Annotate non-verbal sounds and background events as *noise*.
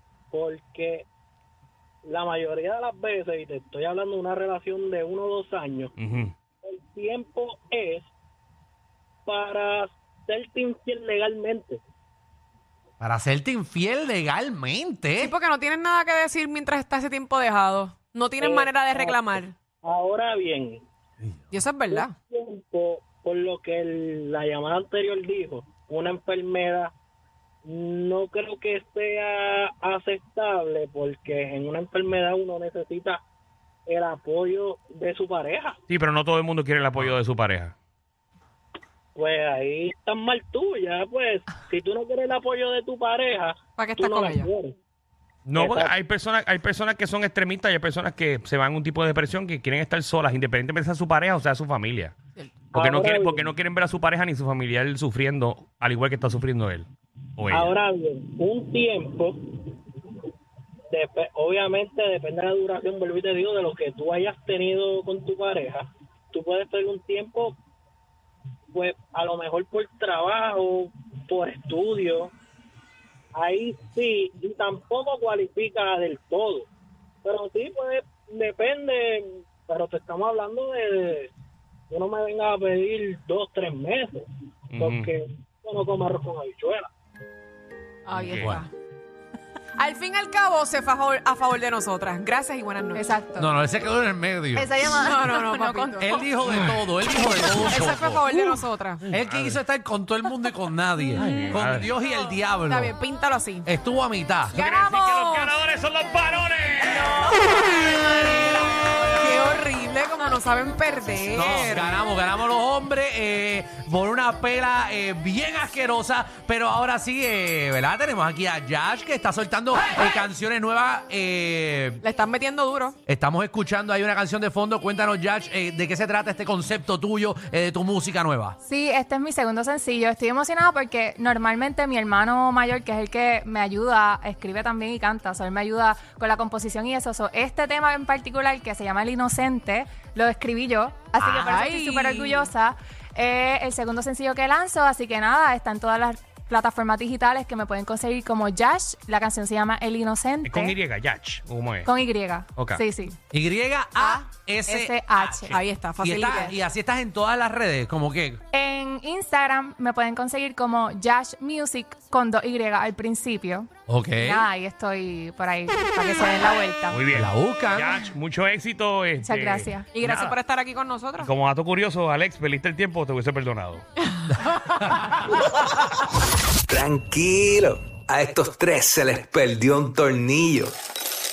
Porque la mayoría de las veces, y te estoy hablando de una relación de uno o dos años, Ujú. el tiempo es para serte infiel legalmente. Para hacerte infiel legalmente. Sí, porque no tienen nada que decir mientras está ese tiempo dejado. No tienen manera de reclamar. Ahora bien, Y eso es verdad. el tiempo, por lo que el- la llamada anterior dijo, una enfermedad, no creo que sea aceptable porque en una enfermedad uno necesita el apoyo de su pareja. Sí, pero no todo el mundo quiere el apoyo de su pareja. Pues ahí estás mal tú, ya pues, si tú no quieres el apoyo de tu pareja, ¿Para qué tú estás no con la ella? quieres. No, porque Exacto. hay personas, hay personas que son extremistas y hay personas que se van a un tipo de depresión que quieren estar solas, independientemente sea su pareja o sea su familia. Porque no, Ahora quieren, bien. porque no quieren ver a su pareja ni su familiar sufriendo, al igual que está sufriendo él o ella. Ahora bien, un tiempo, depe- obviamente depende de la duración, vuelvo y te digo, de lo que tú hayas tenido con tu pareja. Tú puedes tener un tiempo, pues a lo mejor por trabajo, por estudio. Ahí sí, y tampoco cualifica del todo. Pero sí, pues depende, pero te estamos hablando de, yo no me venga a pedir dos, tres meses, Ujú. porque yo no como arroz con habichuela. Ahí Ok. está. *laughs* Al fin y al cabo, se fue a favor, a favor de nosotras. Gracias y buenas noches. Exacto. No, no, él se quedó en el medio. Esa llamada... No, no, no, papito. contó. Él dijo de todo, él dijo de todo. Él se fue a Choco. favor de nosotras. Él quiso estar con todo el mundo y con nadie. Ay, con madre. Dios y el diablo. Eh, Está bien, píntalo así. Estuvo a mitad. Quiere decir que los ¡Ganamos! ganadores son los varones. no saben perder. No, ganamos, ganamos los hombres eh, por una pela eh, bien asquerosa. Pero ahora sí, eh, ¿verdad? Tenemos aquí a Yash que está soltando eh, canciones nuevas. eh, Le están metiendo duro. estamos escuchando ahí una canción de fondo. Cuéntanos, Yash, eh, de qué se trata este concepto tuyo, eh, de tu música nueva. Sí, este es mi segundo sencillo. Estoy emocionada porque normalmente mi hermano mayor, que es el que me ayuda, escribe también y canta. O sea, él me ayuda con la composición y eso. So, este tema en particular, que se llama El Inocente, lo escribí yo. Así que por eso Ay. estoy súper orgullosa. Es el segundo sencillo que lanzo. Así que nada, está en todas las plataformas digitales que me pueden conseguir como Yash. La canción se llama El Inocente. Es con Y, Yach. ¿Cómo es? Con Y. Ok. Sí, sí. Y-A-S-H. S-H. Ahí está, Y, facilita. está- y así estás en todas las redes, como que. En Instagram me pueden conseguir como Yash Music con dos Y al principio. Ok. Nada, ahí estoy por ahí para que se den la vuelta. Muy bien. La buscan. Yach, mucho éxito. este, gracias. Y gracias nada. por estar aquí con nosotros. Como dato curioso, Alex, perdiste el tiempo, te hubiese perdonado. Tranquilo, a estos tres se les perdió un tornillo.